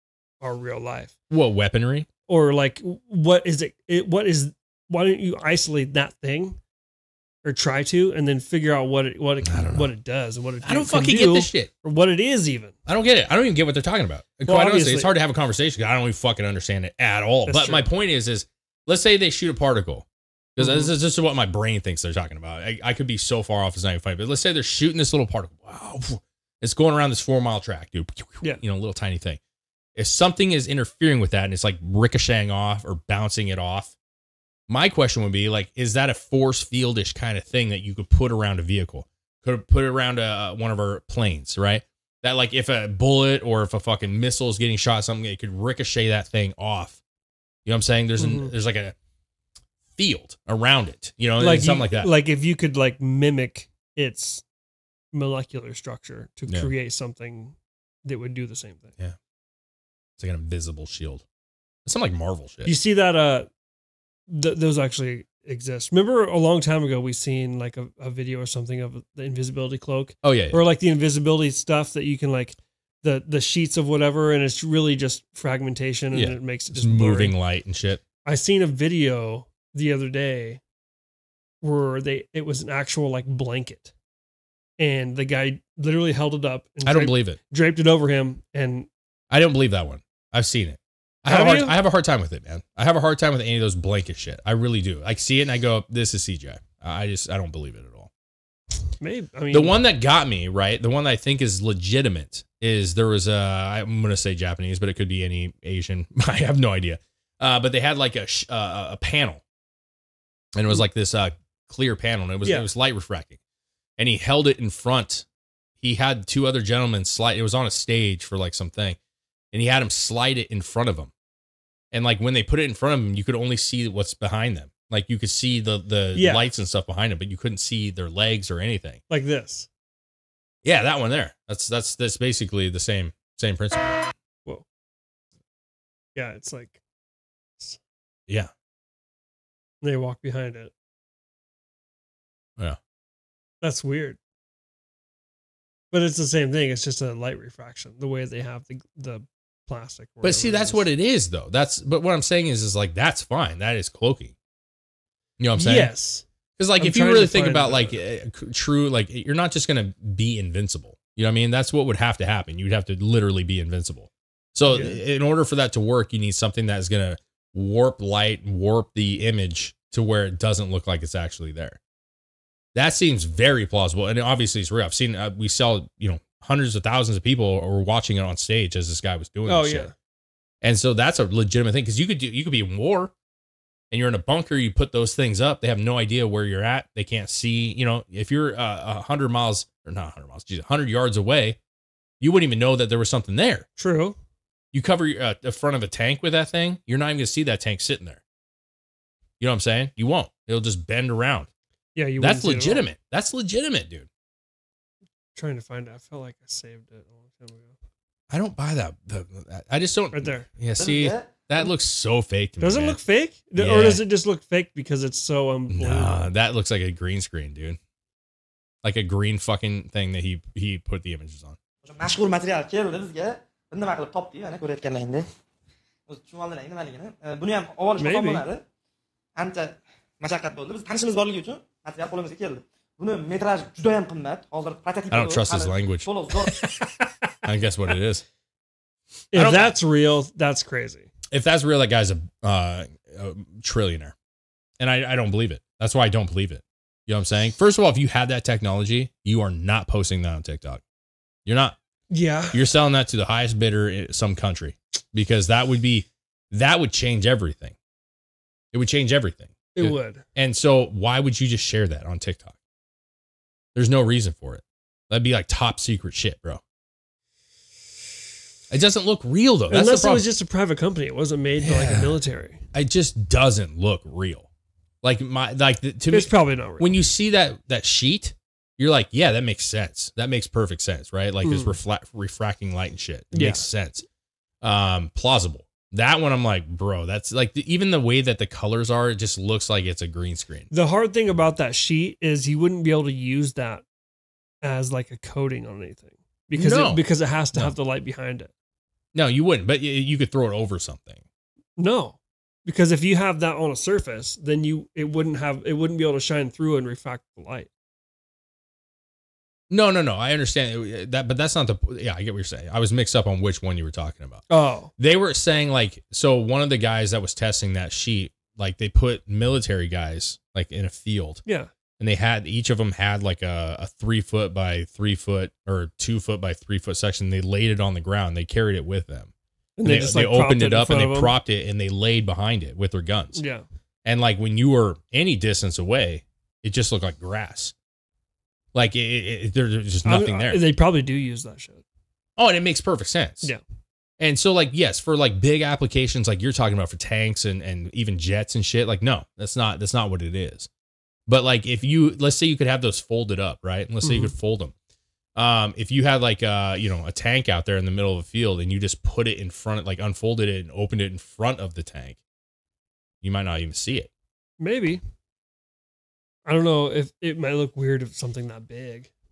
our real life? what weaponry? Or like what is it, it what is why don't you isolate that thing or try to and then figure out what it what it what it does and what it I don't fucking do, get this shit. or what it is even. I don't get it. I don't even get what they're talking about. Well, Quite honestly, it's hard to have a conversation. I don't even fucking understand it at all. That's but true. my point is, is let's say they shoot a particle. Because Mhm. this is just what my brain thinks they're talking about. I, I could be so far off, not even funny. But let's say they're shooting this little particle. Wow. It's going around this four mile track, dude. Yeah. You know, a little tiny thing. If something is interfering with that and it's like ricocheting off or bouncing it off, my question would be like, is that a force fieldish kind of thing that you could put around a vehicle? Could put it around a, one of our planes, right? That like if a bullet or if a fucking missile is getting shot, something it could ricochet that thing off. You know what I'm saying? There's an, Mhm. there's like a field around it. You know, like something you- like that. Like if you could like mimic its molecular structure to Yeah. create something that would do the same thing. Yeah. It's like an invisible shield. It's some like Marvel shit. You see that uh th- those actually exist. Remember a long time ago we seen like a, a video or something of the invisibility cloak oh yeah, yeah. or like the invisibility stuff that you can like the the sheets of whatever, and it's really just fragmentation, and Yeah. it makes it Just just blurry. moving light and shit. I seen a video the other day where they it was an actual like blanket, and the guy literally held it up and I don't draped, believe it. draped it over him, and I don't believe that one. I've seen it. I have, Have a hard. I have a hard time with it, man. I have a hard time with any of those blanket shit. I really do. I see it and I go, "This is CGI." I just I don't believe it at all. maybe I mean The one that got me right, the one that I think is legitimate, is there was a I'm gonna say Japanese, but it could be any Asian. I have no idea. Uh, but they had like a sh- uh, a panel, and it was like this uh, clear panel, and it was Yeah. it was light refracting, and he held it in front. He had two other gentlemen slide. It was on a stage for like something, and he had him slide it in front of him, and like when they put it in front of him, you could only see what's behind them. Like you could see the the Yeah. lights and stuff behind them, but you couldn't see their legs or anything. like this. Yeah, that one there. That's that's that's basically the same same principle. Whoa. Yeah, it's like Yeah. They walk behind it. Yeah. That's weird. But it's the same thing. It's just a light refraction. The way they have the the plastic. But see, that's what it is, though. That's but what I'm saying is is like that's fine. That is cloaking. You know what I'm saying? Yes. Because like I'm if you really think about the- like uh, true like you're not just going to be invincible. You know what I mean? That's what would have to happen. You'd have to literally be invincible. So Yeah. in order for that to work, you need something that is going to warp light, warp the image to where it doesn't look like it's actually there. That seems very plausible, and obviously it's real. I've seen uh, we saw you know hundreds of thousands of people were watching it on stage as this guy was doing. Oh this yeah. shit. And so that's a legitimate thing because you could do you could be in war and you're in a bunker, you put those things up, they have no idea where you're at. They can't see, you know, if you're uh, a hundred miles or not hundred miles, hundred yards away, you wouldn't even know that there was something there. True. You cover uh, the front of a tank with that thing, you're not even gonna see that tank sitting there. You know what I'm saying? You won't. It'll just bend around. Yeah, you. That's wouldn't see it at all. legitimate. That's legitimate, dude. trying to find it. I felt like I saved it a long time ago. I don't buy that. The, I just don't. Right there. Yeah, see, that looks so fake to me. Does it man. look fake, Yeah. or does it just look fake because it's so unbelievable? Nah, that looks like a green screen, dude. Like a green fucking thing that he he put the images on. O'sha mashhur material keldi bizga bir nima qilib topdik mana ko'rayotganlaringdek o'zi tushunib oldilar nimaligini E, buni ham olib olish oson bo'ladi ancha mashaqqat bo'ldi biz tanishimiz borligi uchun material qo'limizga keldi buni metraj juda ham qimmat hozir prototip I don't trust his language. I guess what it is. If that's real, that's crazy. If that's real, that guy's a, uh, a trillionaire, and I I don't believe it. That's why I don't believe it. You know what I'm saying? First of all, if you have that technology, you are not posting that on TikTok. You're not. Yeah. You're selling that to the highest bidder in some country because that would be that would change everything. It would change everything. It Yeah. would. And so why would you just share that on TikTok? There's no reason for it. That'd be like top secret shit, bro. It doesn't look real though. That's Unless it was just a private company. It wasn't made for like a military. it just doesn't look real. Like my like the, to me It's probably not real. when you see that that sheet, you're like, yeah, that makes sense. That makes perfect sense, right? Like it's Mm. reflect refracting light and shit. It Yeah. makes sense. Um, plausible. That one, I'm like, bro, that's like the, even the way that the colors are, it just looks like it's a green screen. the hard thing about that sheet is you wouldn't be able to use that as like a coating on anything because No. it, because it has to No. have the light behind it. No, you wouldn't, but you could throw it over something. No, because if you have that on a surface, then you it wouldn't have it wouldn't be able to shine through and refract the light. No, no, no. I understand uh, that, but that's not the. Yeah, I get what you're saying. I was mixed up on which one you were talking about. Oh, They were saying like, so one of the guys that was testing that sheet, like they put military guys like in a field, yeah, and they had each of them had like a, a three foot by three foot or two foot by three foot section. They laid it on the ground. They carried it with them. and they, they, just they like opened it up and they propped it and they laid behind it with their guns. Yeah, And like when you were any distance away, it just looked like grass. Like it, it, it- there- there's just nothing I- there. They probably do use that shit. Oh, and it makes perfect sense. Yeah. And so, like, yes, for like big applications, like you're talking about for tanks and and even jets and shit, like, no, that's not that's not what it is. But like, if you let's say you could have those folded up, right? And let's say you Mhm. could fold them. Um, if you had like uh, you know, a tank out there in the middle of a field and you just put it in front, like unfolded it and opened it in front of the tank, you might not even see it. Maybe. I don't know if it might look weird if something that big.